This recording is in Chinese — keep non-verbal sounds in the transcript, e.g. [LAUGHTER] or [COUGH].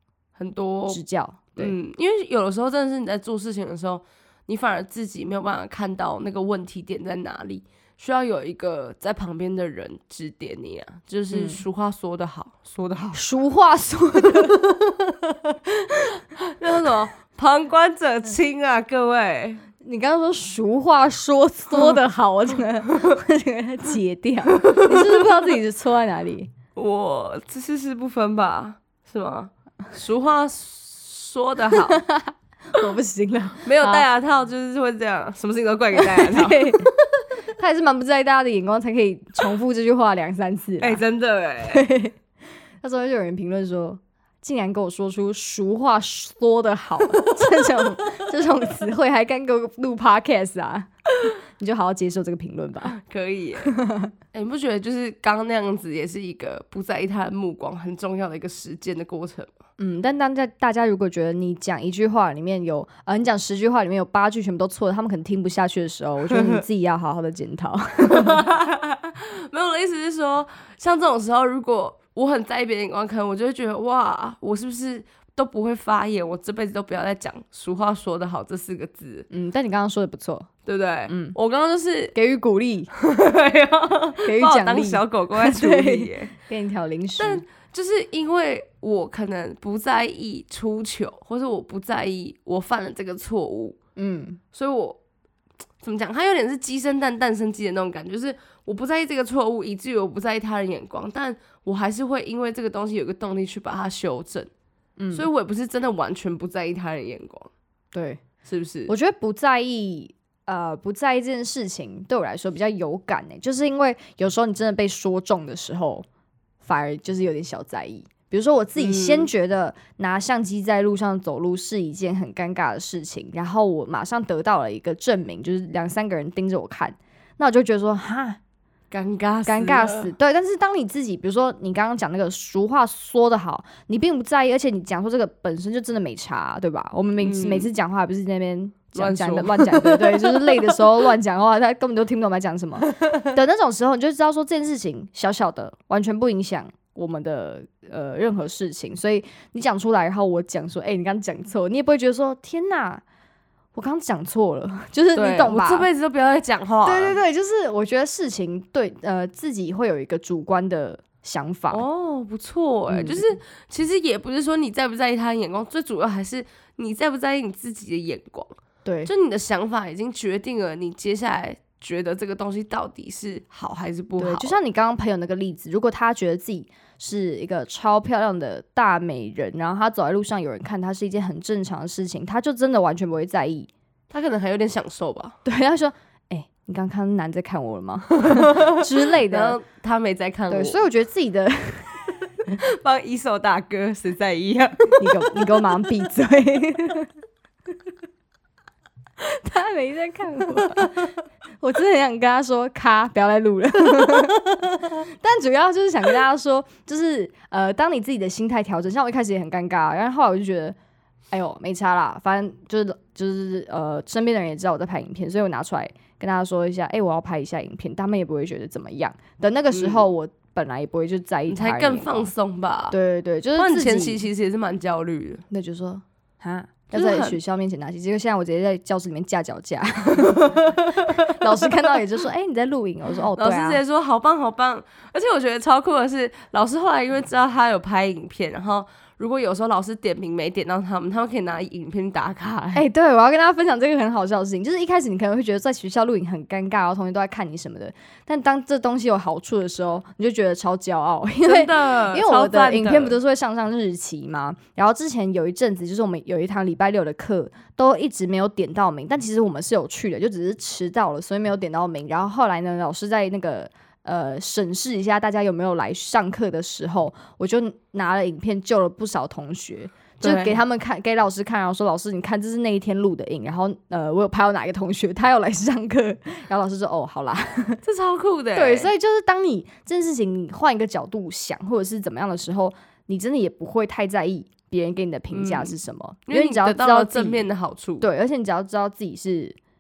很多指教，对，嗯，因为有的时候真的是你在做事情的时候，你反而自己没有办法看到那个问题点在哪里，需要有一个在旁边的人指点你啊。就是嗯俗话说得好， [LAUGHS] 说得好，俗话说的 [LAUGHS] 那什么旁观者清啊，各位。你刚刚说俗话说说的好，我整个我整个要解掉， [LAUGHS] 你是不是不知道自己是错在哪里？ [LAUGHS] 我这世事不分吧？是吗？俗话说得好，我不行 [LAUGHS] 了，没有好戴牙套就是会这样，什么事情都怪给戴牙 [LAUGHS] [LAUGHS] 套。对， [LAUGHS] 他还是蛮不在意大家的眼光，才可以重复这句话两三次啦。哎、真的哎，那时候就有人评论说，竟然跟我说出“俗话说得好”啊 [LAUGHS] 这种这种词汇，还敢给我录 podcast 啊？ [LAUGHS] 你就好好接受这个评论吧。可以耶。 [LAUGHS] 哎、你不觉得就是刚刚那样子也是一个不在意他的目光很重要的一个实践的过程吗？嗯，但当在大家如果觉得你讲一句话里面有，呃，你讲十句话里面有八句全部都错了，他们可能听不下去的时候，我觉得你自己要好好的检讨。 [LAUGHS] 没有，我的意思是说，像这种时候，如果我很在意别人眼光，可能我就会觉得哇，我是不是都不会发言？我这辈子都不要再讲“俗话说得好”这四个字，嗯，但你刚刚说的不错，对不对？嗯，我刚刚就是给予鼓 [LAUGHS] 励，对呀。给予哎把我奖当励，小狗狗在处对理 [LAUGHS] 耶。给你挑零食。但就是因为我可能不在意出糗，或者我不在意我犯了这个错误，嗯，所以我怎么讲，它有点是鸡生蛋，蛋生鸡的那种感觉，就是我不在意这个错误，以至于我不在意他人眼光，但我还是会因为这个东西有个动力去把它修正。嗯所以我也不是真的完全不在意他人眼光。对，是不是？我觉得不在意，呃，不在意这件事情对我来说比较有感呢、就是因为有时候你真的被说中的时候，反而就是有点小在意。比如说我自己先嗯觉得拿相机在路上走路是一件很尴尬的事情，然后我马上得到了一个证明，就是两三个人盯着我看，那我就觉得说哈，尴尬，尴尬死。！对，但是当你自己，比如说你刚刚讲那个俗话说得好，你并不在意，而且你讲说这个本身就真的没差啊、对吧？我们每次、每嗯次讲话还不是在那边讲乱讲说 [LAUGHS] 的乱讲的，对，就是累的时候乱讲话，他根本都听不懂我们在讲 [LAUGHS] 什么的那种时候，你就知道说这件事情小小的，完全不影响。我们的呃任何事情，所以你讲出来，然后我讲说，哎、你刚刚讲错，你也不会觉得说，天哪，我刚刚讲错了，就是对你懂吧？我这辈子都不要再讲话了。对对对，就是我觉得事情对呃自己会有一个主观的想法，哦，不错哎、嗯就是其实也不是说你在不在意他的眼光，最主要还是你在不在意你自己的眼光。对就你的想法已经决定了你接下来觉得这个东西到底是好还是不好。对，就像你刚刚朋友那个例子，如果他觉得自己是一个超漂亮的大美人，然后他走在路上有人看他是一件很正常的事情，他就真的完全不会在意。 [LAUGHS] 他可能还有点享受吧，对，他说：“哎、你刚刚看男在看我了吗？” [LAUGHS] 之类然的。后他没在看我，对，所以我觉得自己的以帮一手大哥谁在意啊？你给我，你给我马上闭嘴！ [LAUGHS] 他没在看我，我真的很想跟他说，咔，不要再录了。 [LAUGHS] 但主要就是想跟大家说，就是呃，当你自己的心态调整，像我一开始也很尴尬，然后后来我就觉得，哎呦，没差啦，反正就是就是呃，身边的人也知道我在拍影片，所以我拿出来跟大家说一下，哎、我要拍一下影片，他们也不会觉得怎么样。的那个时候，我本来也不会就在意嗯你他人才眼光，更放松吧？，对对对，就不然是你自己前期其实也是蛮焦虑的。那就说哈，要就是在很学校面前拿起，结果现在我直接在教室里面架脚 [LAUGHS] 架，老师看到也就说：“哎、你在录影哦。”我说：“哦，老对师啊直。接说好棒好棒，而且我觉得超酷的是，老师后来因为知道他有拍影片，然后如果有时候老师点名没点到他们，他们可以拿影片打卡、 [LAUGHS] 欸。哎、对，我要跟大家分享这个很好笑的事情，就是一开始你可能会觉得在学校录影很尴尬，然后同学都在看你什么的。但当这东西有好处的时候，你就觉得超骄傲，因为真的，因为我超赞的的影片不都是会上上日期吗？然后之前有一阵子，就是我们有一堂礼拜六的课都一直没有点到名，但其实我们是有去的，就只是迟到了，所以没有点到名。然后后来呢，老师在那个呃审视一下大家有没有来上课的时候，我就拿了影片救了不少同学。就对给他们看，给老师看，然后说：“老师，你看，这是那一天录的影。”然后，呃，我有拍到哪个同学，他要来上课， [LAUGHS] 然后老师说：“哦，好啦。”这超酷的欸、对，所以就是当你这件事情你换一个角度想，或者是怎么样的时候，你真的也不会太在意别人给你的评价嗯是什么，因为为你你只要得知到道了自己正面的好处，，对，而且你只要知道自己是